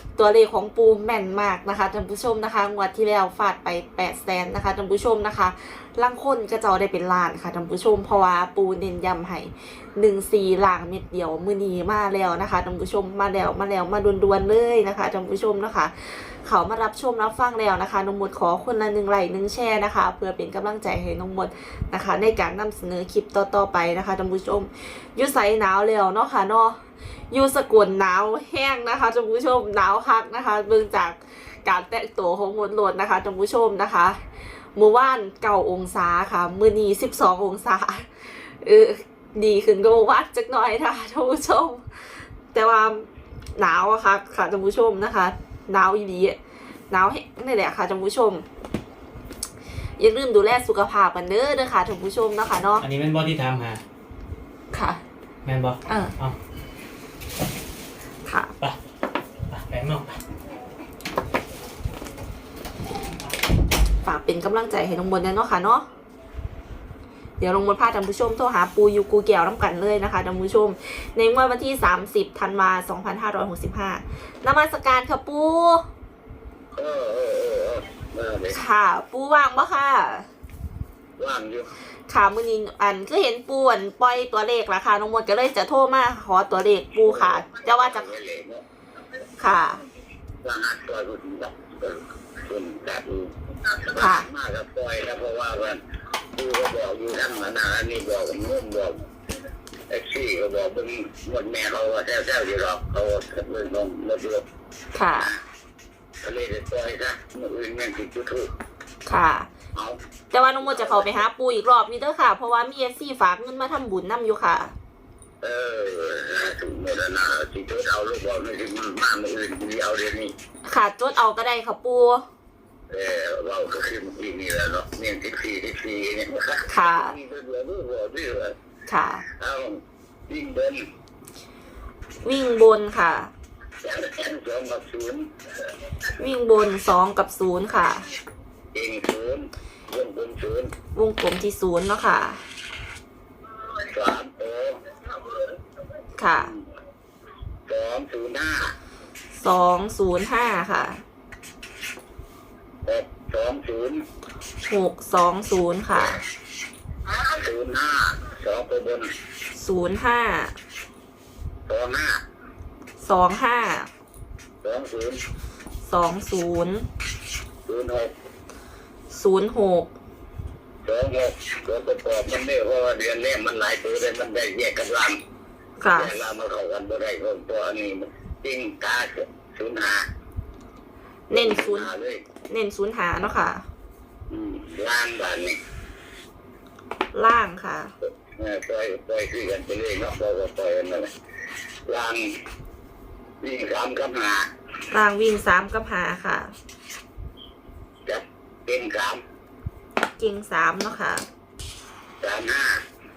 ตัวเลขของปูแม่นมากนะคะท่านผู้ชมนะคะงวดที่แล้วฟาดไป8ปดแสนนะคะท่านผู้ชมนะคะล่างคนก็จะเอาได้เป็นล้านค่ะท่านผู้ชมเพราะว่าปูเน้นย้ำให้หนึ่งสีล่างเม็ดเดียวมือนีมาแล้วนะคะท่านผู้ชมมาแล้วมาแล้วมาดวนๆเลยนะคะท่านผู้ชมนะคะ เขามารับชมรับฟังแล้วนะคะน้องมดขอคนละหนึ่งไลค์หนึ่งแชร์นะคะ เพื่อเป็นกำลังใจให้น้องมดนะคะ ในการนำเสนอคลิปต่อๆไปนะคะท่านผู้ชมอยุไซหนาวแล้วเนาะค่ะเนาะอยูสกลหนาวแห้งนะคะท่านผู้ชมหนาวคักนะคะเบื้องจากการแต่งตัวของมดหลดนะคะท่านผู้ชมนะคะเมื่อวานเก้าองศาค่ะ มือนี้สิบสององศาเออดีขึ้นก็วัดจักหน่อยนะคะท่านผู้ชม แต่ว่าหนาวอะค่ะค่ะท่านผู้ชมนะคะ หนาวอีดีอะหนาวแห้งนี่แหละค่ะท่านผู้ชม อย่าลืมดูแลสุขภาพกันเด้อเด้อค่ะท่านผู้ชมนะคะเนาะอันนี้แม่นบอที่ทำฮะค่ะ แม่นบอเออเอาค่ะไปไปไปข้างนอกไปฝากเป็นกำลังใจให้น้องบนด้วยเนาะค่ะเนาะ เดี๋ยวลงบนพาท่านผู้ชมโทรหาปูยูกูแก้วน้ำกันเลยนะคะท่านผู้ชม ในงวดวันที่ 30ธันวา2565นมัสการค่ะปูเออเออเออเออมาเลยค่ะ ปูว่างปะค่ะว่างอยู่ค่ะมือนี้อันก็เห็นปูอันปล่อยตัวเลขราคาน้องมดก็เลยจะโทรมาขอตัวเลขปูค่ะจะว่าจะไม่เลยเนาะค่ะ รหัสปล่อยรุ่นแบบเออรุ่นแบบนี้ ค่ะมากกับปล่อยนะเพราะว่ามันดูก็บอกอยู่ทั้งหนาอันนี้บอกกับนุ่มบอกแท็กซี่ก็บอกเป็นหมดแม่เขาว่าแซ่บๆอยู่หรอกเขาเลยลงหมดเลยค่ะก็เลยจะปล่อยซะเมื่ออื่นแม่งติดจุดถูกค่ะ เอาแต่ว่าน้องมดจะเข้าไปหาปูอีกรอบนี้เด้อค่ะ เพราะว่ามีเอฟซีฝากเงินมาทำบุญนํอยู่ค่ะ เออถึงหมดแล้วนะที่จุดเอาลูกบอกไม่ถึงมันมาเมื่ออื่นที่เอาเดี๋ยวนี้ค่ะจดเอาก็ได้ค่ะปู เออเราก็ขึ้นที่นี่แล้วเนาะเนี่ยที่สี่ที่สี่เนี่ยค่ะมีตัวเดียวรู้บอกด้วยว่าค่ะเอาวิ่งบนวิ่งบนค่ะแอนแอนสองกับศูนย์วิ่งบนสองกับศูนย์ค่ะ เองศูนย์วงบนศูนย์วงกลมที่ศูนย์เนาะค่ะ สามโอค่ะสองศูนย์ห้าสองศูนย์ห้าค่ะหก สองศูนย์หกสองศูนย์ค่ะศูนย์ห้าสองตัวบนศูนย์ห้าสองห้าสองห้าสองศูนย์สองศูนย์ศูนย์หกศูนย์หกสองหกตัวประกอบมันไม่เพราะว่าเดือนแรกมันหลายตัวเลยมันได้แยกกันลำค่ะแต่เรามาเข้ากันบ่ได้คนตัวนี้มันจริงกาศูนย์ห้า เน้นศูนย์หาเลยเน้นศูนย์หาเนาะค่ะ อืมล้านบาทนี่ล่างค่ะเออปล่อยปล่อยคือกันไปเลยเนาะปล่อยก็ปล่อยกันนั่นแหละล้านวิ่งสามกับหาล่างวิ่งสามกับหาค่ะ จับเป็นสามเก่งสามเนาะค่ะสามห้า